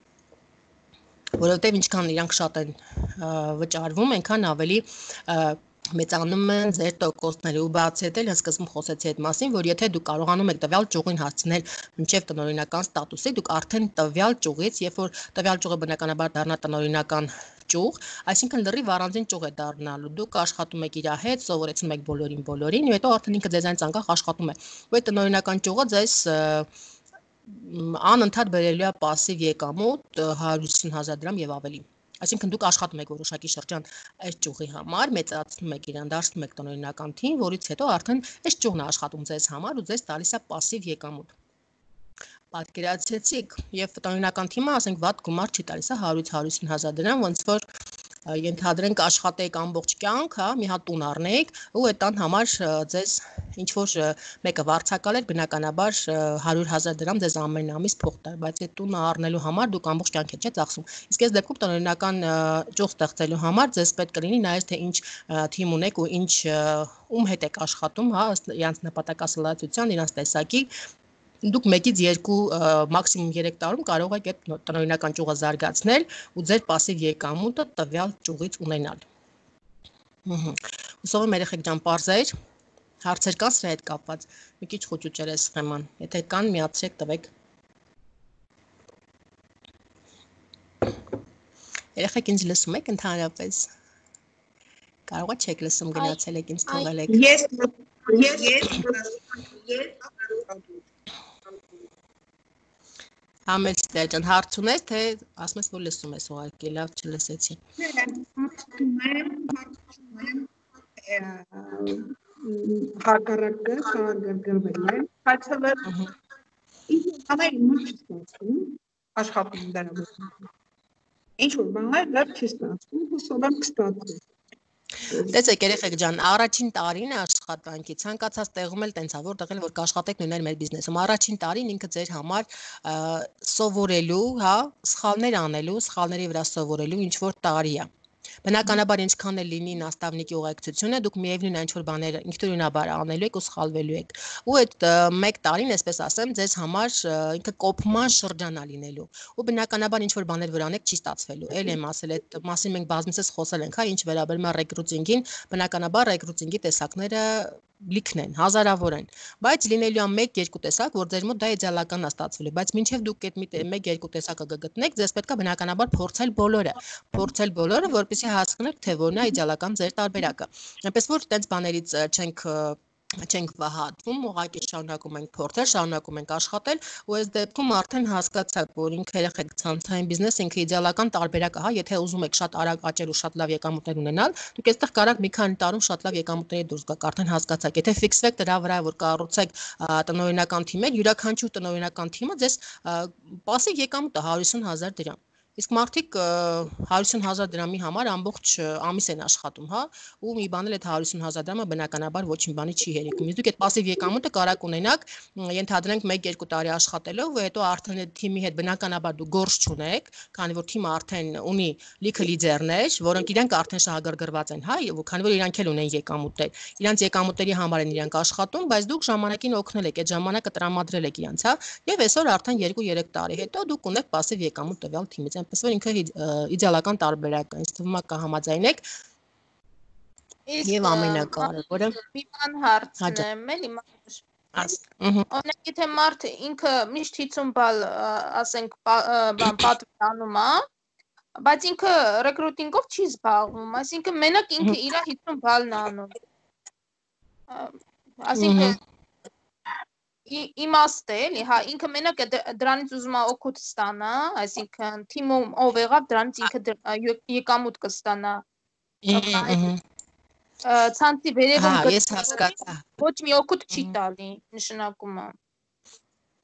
որովհետև ինչքան իրանք շատ են վճարվում, այնքան ավելի մեծանում են ձեր տոկոսները ու բացի հետ էլ սկզբում խոսեցի այդ մասին, որ եթե դուք կարողանում եք տվյալ ճյուղին հասցնել մինչև տնօրինական ստատուսի, դուք արդեն տվյալ ճյուղից, երբ որ տվյալ ճյուղը բնականաբար դառնա տնօրինական ճյուղ, այսինքն լրիվ առանձին ճյուղ է դառնալու։ Դուք աշխատում եք իր հետ, սովորեցնում եք բոլորին բոլորին, ու հետո արդեն ինքը ձեզանից անկախ աշխատում է։ Ու այդ տնօրինական ճյուղը ձեզ անընդհատ բերելու է пассив եկամուտ 150000 դրամ եւ ավելի։ Այսինքն դուք աշխատում եք որոշակի շրջան այս ճյուղի համար, մեծացնում եք իրան, դարձնում եք տնօրինական թիմ, որից հետո արդեն այս ճյուղն է աշխատում ձեզ համար ու ձեզ տալիս է пассив եկամուտ։ Պատկերացեցիք, եւ տնօրինական թիմը, ասենք, ված գումար չի տալիս, 100-150000 դրամ, ոնց որ ենթադրենք աշխատեք ամբողջ կյանք, հա, մի հատ տուն առնեիք ու այդ տան համար ձեզ ինչ որ մեկը վարձակալ էր, բնականաբար 100.000 դրամ ձեզ ամեն ամիս փող տար, բայց այդ տունը առնելու համար դուք ամբողջ կյանք եք չէ ծախսում։ Իսկ այս դեպքում տնօրինական ճյուղ ստեղծելու համար ձեզ պետք կլինի նայես թե ինչ թիմ ունեք ու ինչ ում հետ եք աշխատում, հա, իրանց նպատակասլացության, իրանց տեսակի դուք 1-ից 2 մաքսիմում 3 տարում կարող եք այդ տնօրինական ճյուղը զարգացնել ու ձեր пассив եկամուտը տվյալ ճյուղից ունենալ։ Ահա։ Հուսով եմ երեխեք ջան, པարզ էր։ Հարցեր կան սրա հետ կապված։ Մի քիչ խոճուճեր է սխեման։ Եթե կան, միացրեք, տվեք։ Երեխեք ինձ լսում եք ընդհանրապես։ Կարողա չեք լսում, գնացել եք ինձ թողել եք։ Ես ես ես Համել Ստերջան, հարց ունես, թե ասում ես, որ լսում ես ուղարկի, լավ չլսեցի։ հակառակը քաղաքագրվել է, ինձ ամեն ինչ ստացվում աշխատում դրանով։ Ինչ որ բաներ դեռ չի ստացվում, հուսով եմ կստացվի։ Տեսեք երեխեք ջան, առաջին տարին աշխատանքի ցանկացած տեղում էլ տենց է, որտեղ էլ որ կաշխատեք նույններ մեր բիզնեսում։ Առաջին տարին ինքը ձեր համար սովորելու, հա, սխալներ անելու, սխալների վրա սովորելու ինչ որ տարի է։ Բնականաբար ինչքան էլ լինի նաստավնիկի ուղեկցությունը, դուք միևնույն այն ինչ-որ բաներ ինքնուրույնաբար անելու եք ու սխալվելու եք։ Ու այդ 1 տարին, այսպես ասեմ, ձեզ համար ինքը կոփման շրջան է լինելու։ Ու բնականաբար ինչ-որ բաներ վրանեք չի ստացվելու։ Էլ եմ ասել, այդ մասին մենք բազմիցս խոսել ենք, հա, ինչ վերաբերում է ռեկրուտինգին, բնականաբար ռեկրուտինգի տեսակները լիքն են, հազարավոր են, բայց լինելու է 1-2 տեսակ, որ ձեր մոտ դա իդեալականն է ստացվելու, բայց մինչև դուք այդ 1-2 տեսակը գտնեք, ձեզ պետք է բնականաբար փորձել բոլորը, փորձել բոլորը, որպեսզի հասկանաք, թե որն է իդեալական ձեր տարբերակը։ Այնպես որ տենց բաներից չենք չենք վհատվում, ուղղակի շարունակում ենք փորձել, շարունակում ենք աշխատել ու այս դեպքում արդեն հասկացաք, որ ինքը երեխեք ցանցային բիզնես ինքը իդեալական տարբերակ է, հա, եթե ուզում եք շատ արագ աճել ու շատ լավ եկամուտներ ունենալ, դուք այստեղ կարաք մի քանի տարում շատ լավ եկամուտների դուրս գաք, արդեն հասկացաք, եթե ֆիքսվեք դրա վրա, որ կառուցեք տնօրինական թիմեր, յուրաքանչյուր տնօրինական թիմը ձեզ պասիվ եկամուտ է 150.000 դրամ Իսկ մարդիկ 150.000 դրամի համար ամբողջ ամիս են աշխատում, հա, ու մի բան էլ այդ 150.000 դրամը բնականաբար ոչ մի բանի չի հերիքում։ Իսկ դուք այդ пассив եկամուտը կարող ունենաք ենթադրենք 1-2 տարի աշխատելով, ու հետո արդեն այդ թիմի հետ բնականաբար դու գործ չունեք, քանի որ թիմը արդեն ունի լիքը լիդերներ, որոնք իրենք արդեն շահագրգռված են, հա, եւ քանի որ իրանք էլ ունեն եկամուտներ։ Իրանք եկամուտների համար են իրենք աշխատում, բայց դուք ժամանակին օգնել եք, այդ ժամանակը տրամադրել եք իրանց, հա, եւ այսօր արդեն 2-3 տարի հետո դուք ունեք пассив եկամուտ տվյալ թիմից որ ինքը իդեալական տարբերակ է, ինձ թվում է կհամաձայնեք։ Եվ ամենակարևորը մի բան հարցնեմ, էլի Օրինակ եթե մարդ ինքը միշտ 50 բալ ասենք բան պատվանում է, բայց ինքը ռեկրուտինգով չի զբաղվում, այսինքն մենակ ինքը իր 50 բալն անում։ Այսինքն իմաստ է, էլի, հա, ինքը մենակ դրանից ուզում է օգուտ ստանա, այսինքն թիմում ով եղավ, դրանից ինքը եկամուտ կստանա։ Ցանցի վերևում ես հասկացա։ Ոչ մի օգուտ չի տալի, նշանակում է։